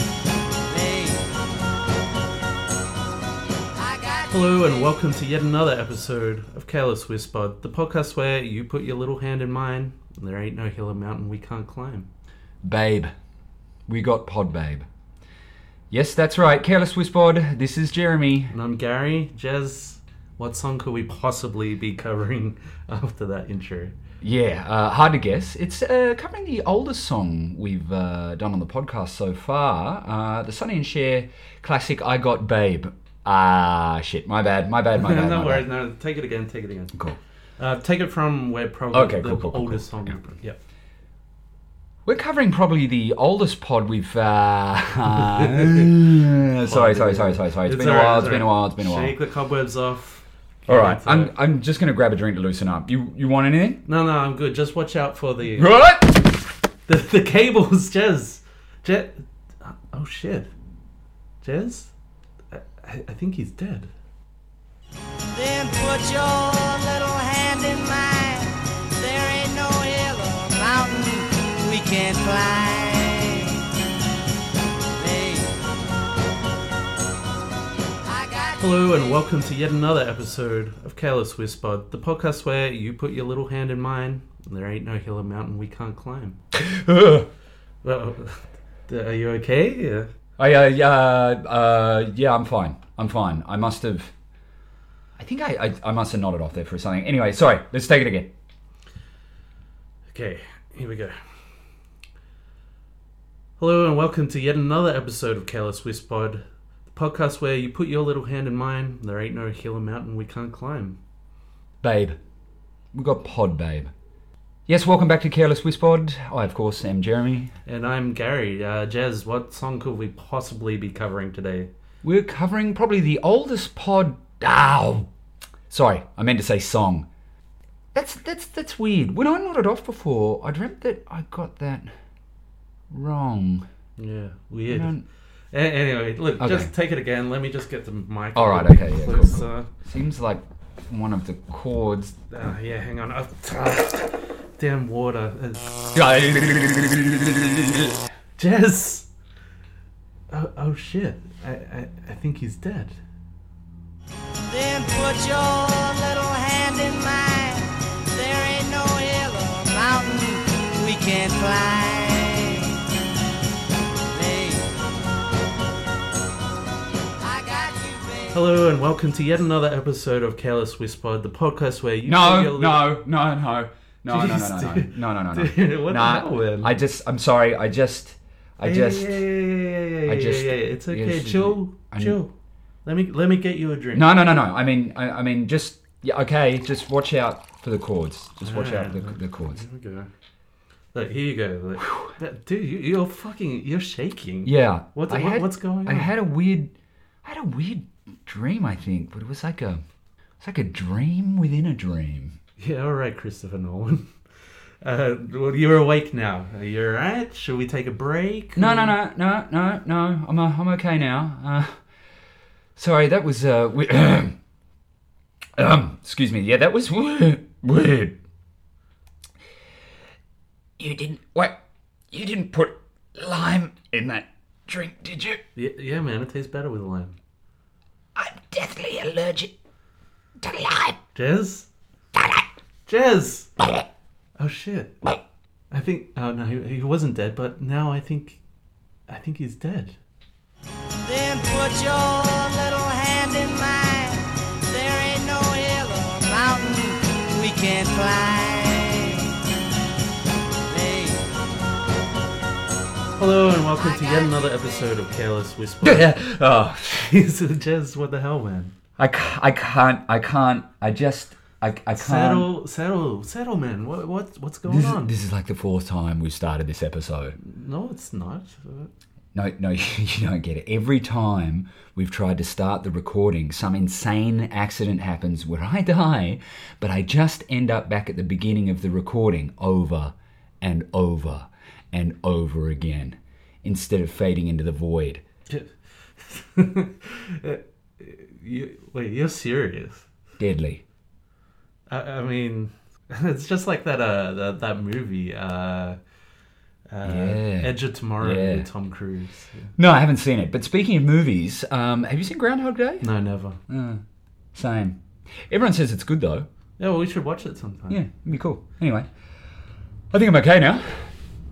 Babe. I got Hello you, and babe. welcome to yet another episode of Careless Whisper, the podcast where you put your little hand in mine, and there ain't no hill or mountain we can't climb. Babe. We got Pod Babe. Yes, that's right. Careless Wispod. This is Jeremy. And I'm Gary. Jez, what song could we possibly be covering after that intro? Yeah, uh, hard to guess. It's uh, covering the oldest song we've uh, done on the podcast so far. Uh, the Sonny and Cher classic I Got Babe. Ah, shit. My bad. My bad. My bad. no my worries, bad. no, take it again, take it again. Cool. Uh, take it from where probably Okay, the cool, cool, cool, oldest cool. song. Yep. We're covering probably the oldest pod we've. Uh, sorry, sorry, sorry, sorry, sorry. it's been a alright, while. It's been a alright. while. It's been a while. Shake the cobwebs off. All right, Get into I'm. it. I'm just gonna grab a drink to loosen up. You. You want anything? No, no, I'm good. Just watch out for the Right. the, the cables, Jez. Jez. Oh shit, Jez. I, I I think he's dead. Then put your little hand in mine. There ain't no hill or mountain we can't climb. Babe. I got Hello and welcome to yet another episode of Careless Whisper, the podcast where you put your little hand in mine, and there ain't no hill or mountain we can't climb. Ugh. Well, are you okay? Yeah. I, uh, yeah, uh, yeah, I'm fine. I'm fine. I must have. I think I, I, I must have nodded off there for something. Anyway, sorry. Let's take it again. Okay, here we go. Hello and welcome to yet another episode of Careless Whisper, the podcast where you put your little hand in mine, and there ain't no hill or mountain we can't climb. Babe. We got Pod Babe. Yes, welcome back to Careless Wispod. I, of course, am Jeremy. And I'm Gary. Uh, Jez, what song could we possibly be covering today? We're covering probably the oldest pod. Ow! Sorry, I meant to say song. That's that's that's weird. When I nodded off before, I dreamt that I got that wrong. Yeah, I weird. don't- A- anyway, look, Okay. just take it again. Let me just get the mic. All a right, little bit okay, yeah, cool, closer. Seems like one of the chords Uh, yeah, hang on. Oh, ah, damn water. Uh, Babe. Jez! Oh, oh shit. I, I, I think he's dead. Then put your little hand in mine. There ain't no hill or mountain we can't climb. Babe. I got you, babe. Hello and welcome to yet another episode of Careless Whisper, the podcast where you. No, your no, li- no, no, no, no, no, no, Jeez, no, dude. no, no, no, Dude, no. what the Nah, hell, man? I just, I'm sorry. I just, I Yeah, just. yeah, yeah, yeah, yeah, I yeah, just- yeah, yeah. It's okay. yes, chill, I- chill. Let me let me get you a drink. No, no, no, no. I mean, I, I mean, just. Yeah, okay. Just watch out for the chords. Just watch out Ah. for the, the chords. Here we go. Look, here you go. Look. That- Dude, you, you're fucking, you're shaking. Yeah. What- I what- what's going I on? had a weird, I had a weird dream. I think, but it was like a, it's like a dream within a dream. Yeah, all right, Christopher Nolan. Uh, well, you're awake now. Are you all right? Should we take a break? No, no, no, no, no, no. I'm, uh, I'm okay now. Uh, sorry, that was uh, we- um, excuse me. Yeah, that was weird. weird. You didn't what? You didn't put lime in that drink, did you? Yeah, yeah, man, it tastes better with lime. I'm deathly allergic to lime. Jez? Jez! Oh, shit. I think, oh, no, he, he wasn't dead, but now I think, I think he's dead. Then put your little hand in mine. There ain't no hill or mountain we can't climb. Babe. Hello, and welcome to yet another episode of Careless Whisper. oh, Jez, what the hell, man? I, ca- I can't. I can't. I just. I, I can't. Settle, settle, settle, man. What, what, what's going Um, This is, on? this is like the fourth time we've started this episode. No, it's not. Uh, No, no, you don't get it. Every time we've tried to start the recording, some insane accident happens where I die, but I just end up back at the beginning of the recording over and over and over again instead of fading into the void. you, wait, you're serious? Deadly. I, I mean, it's just like that uh that, that movie uh, uh Edge of Tomorrow Yeah. with Tom Cruise. No, I haven't seen it. But speaking of movies, um, have you seen Groundhog Day? Uh, No, never. Same. Everyone says it's good though. Yeah, well, we should watch it sometime. Yeah, it'd be cool. Anyway, I think I'm okay now.